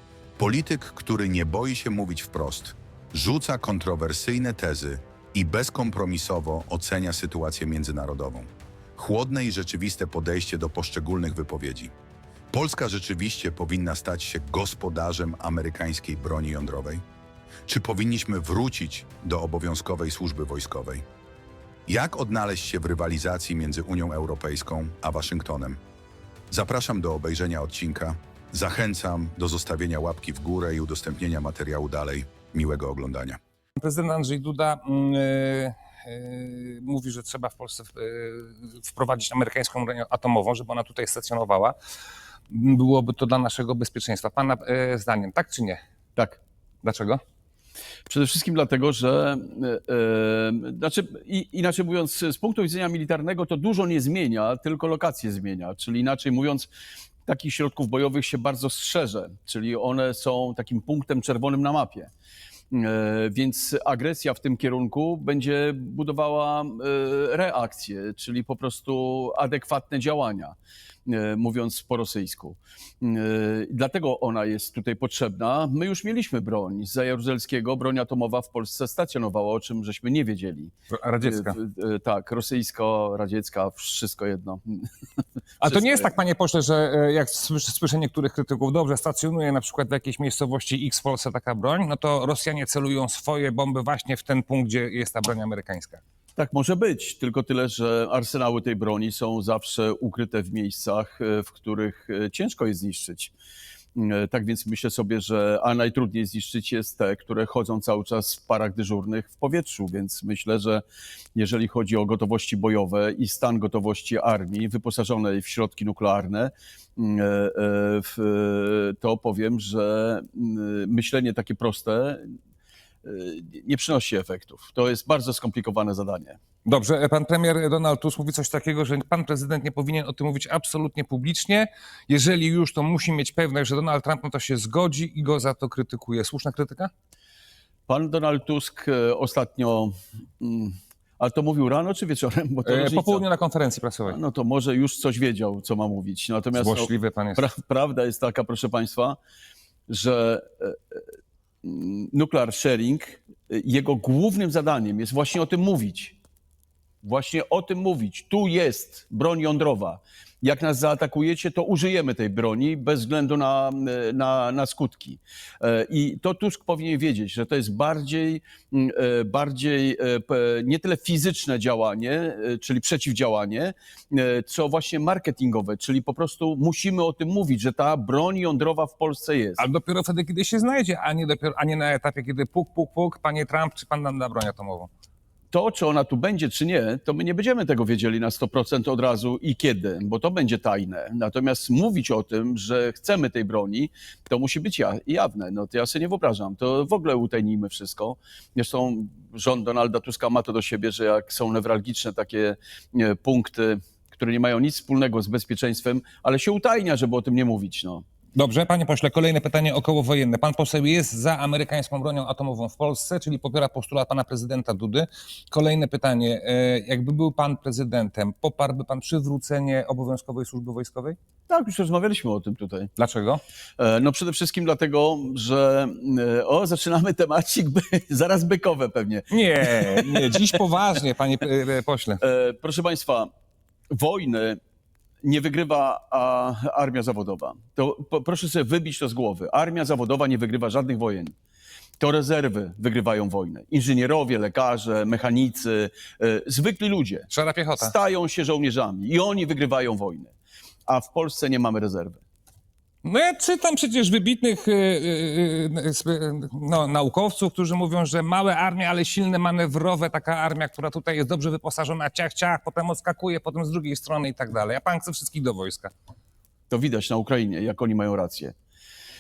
Polityk, który nie boi się mówić wprost, rzuca kontrowersyjne tezy i bezkompromisowo ocenia sytuację międzynarodową. Chłodne i rzeczywiste podejście do poszczególnych wypowiedzi. Polska rzeczywiście powinna stać się gospodarzem amerykańskiej broni jądrowej? Czy powinniśmy wrócić do obowiązkowej służby wojskowej? Jak odnaleźć się w rywalizacji między Unią Europejską a Waszyngtonem? Zapraszam do obejrzenia odcinka. Zachęcam do zostawienia łapki w górę i udostępnienia materiału dalej. Miłego oglądania. Prezydent Andrzej Duda e, e, mówi, że trzeba w Polsce e, wprowadzić amerykańską broń atomową, żeby ona tutaj stacjonowała. Byłoby to dla naszego bezpieczeństwa. Pana e, zdaniem, tak czy nie? Tak. Dlaczego? Przede wszystkim dlatego, że e, e, znaczy, inaczej mówiąc, z punktu widzenia militarnego to dużo nie zmienia, tylko lokacje zmienia. Czyli inaczej mówiąc, takich środków bojowych się bardzo strzeże, czyli one są takim punktem czerwonym na mapie. E, Więc agresja w tym kierunku będzie budowała reakcję, czyli po prostu adekwatne działania, mówiąc po rosyjsku. E, Dlatego ona jest tutaj potrzebna. My już mieliśmy broń z Jaruzelskiego, broń atomowa w Polsce stacjonowała, o czym żeśmy nie wiedzieli. Radziecka. E, e, Tak, rosyjska, radziecka, wszystko jedno. A to nie jest tak, panie pośle, że e, jak słyszę, słyszę niektórych krytyków, dobrze, stacjonuje na przykład w jakiejś miejscowości X w Polsce taka broń, no to Rosjanie celują swoje bomby właśnie w ten punkt, gdzie jest ta broń amerykańska. Tak może być, tylko tyle, że arsenały tej broni są zawsze ukryte w miejscach, e, w których e, ciężko je zniszczyć. E, Tak więc myślę sobie, że a najtrudniej zniszczyć jest te, które chodzą cały czas w parach dyżurnych w powietrzu, więc myślę, że jeżeli chodzi o gotowości bojowe i stan gotowości armii wyposażonej w środki nuklearne, mm, to powiem, że mm, myślenie takie proste nie przynosi efektów. To jest bardzo skomplikowane zadanie. Dobrze, e, pan premier Donald Tusk mówi coś takiego, że pan prezydent nie powinien o tym mówić absolutnie publicznie. Jeżeli już, to musi mieć pewność, że Donald Trump na to się zgodzi i go za to krytykuje. Słuszna krytyka? Pan Donald Tusk e, ostatnio, mm, ale to mówił rano czy wieczorem? Bo to E, po południu na konferencji prasowej. No to może już coś wiedział, co ma mówić. Natomiast no, Złośliwy pan jest. pra, prawda jest taka, proszę Państwa, że nuclear sharing, e, jego głównym zadaniem jest właśnie o tym mówić. Właśnie o tym mówić. Tu jest broń jądrowa. Jak nas zaatakujecie, to użyjemy tej broni bez względu na, e, na, na skutki. E, I to Tusk powinien wiedzieć, że to jest bardziej, e, bardziej nie tyle fizyczne działanie, czyli przeciwdziałanie, co właśnie marketingowe, czyli po prostu musimy o tym mówić, że ta broń jądrowa w Polsce jest. Ale dopiero wtedy, kiedy się znajdzie, a nie, dopiero, a nie na etapie, kiedy puk, puk, puk, panie Trump, czy pan nam da broń atomową. To, czy ona tu będzie, czy nie, to my nie będziemy tego wiedzieli na 100% od razu i kiedy, bo to będzie tajne. Natomiast mówić o tym, że chcemy tej broni, to musi być ja, jawne. No to ja sobie nie wyobrażam. To w ogóle utajnijmy wszystko. Zresztą rząd Donalda Tuska ma to do siebie, że jak są newralgiczne takie e, punkty, które nie mają nic wspólnego z bezpieczeństwem, ale się utajnia, żeby o tym nie mówić. No. Dobrze, panie pośle, kolejne pytanie okołowojenne. Pan poseł jest za amerykańską bronią atomową w Polsce, czyli popiera postulat pana prezydenta Dudy. Kolejne pytanie. e, Jakby był pan prezydentem, poparłby pan przywrócenie obowiązkowej służby wojskowej? Tak, już rozmawialiśmy o tym tutaj. Dlaczego? E, No przede wszystkim dlatego, że e, o, zaczynamy temacik, by, zaraz bykowe pewnie. Nie, nie, dziś poważnie, panie pośle. Proszę Państwa, wojny nie wygrywa a, armia zawodowa. To po, proszę sobie wybić to z głowy. Armia zawodowa nie wygrywa żadnych wojen. To rezerwy wygrywają wojnę. Inżynierowie, lekarze, mechanicy, e, zwykli ludzie Szara piechota. stają się żołnierzami i oni wygrywają wojny. A w Polsce nie mamy rezerwy. No ja czytam przecież wybitnych e, e, sp- no, naukowców, którzy mówią, że małe armie, ale silne, manewrowe, taka armia, która tutaj jest dobrze wyposażona, ciach, ciach, potem odskakuje, potem z drugiej strony i tak dalej. A pan chce wszystkich do wojska. To widać na Ukrainie, jak oni mają rację.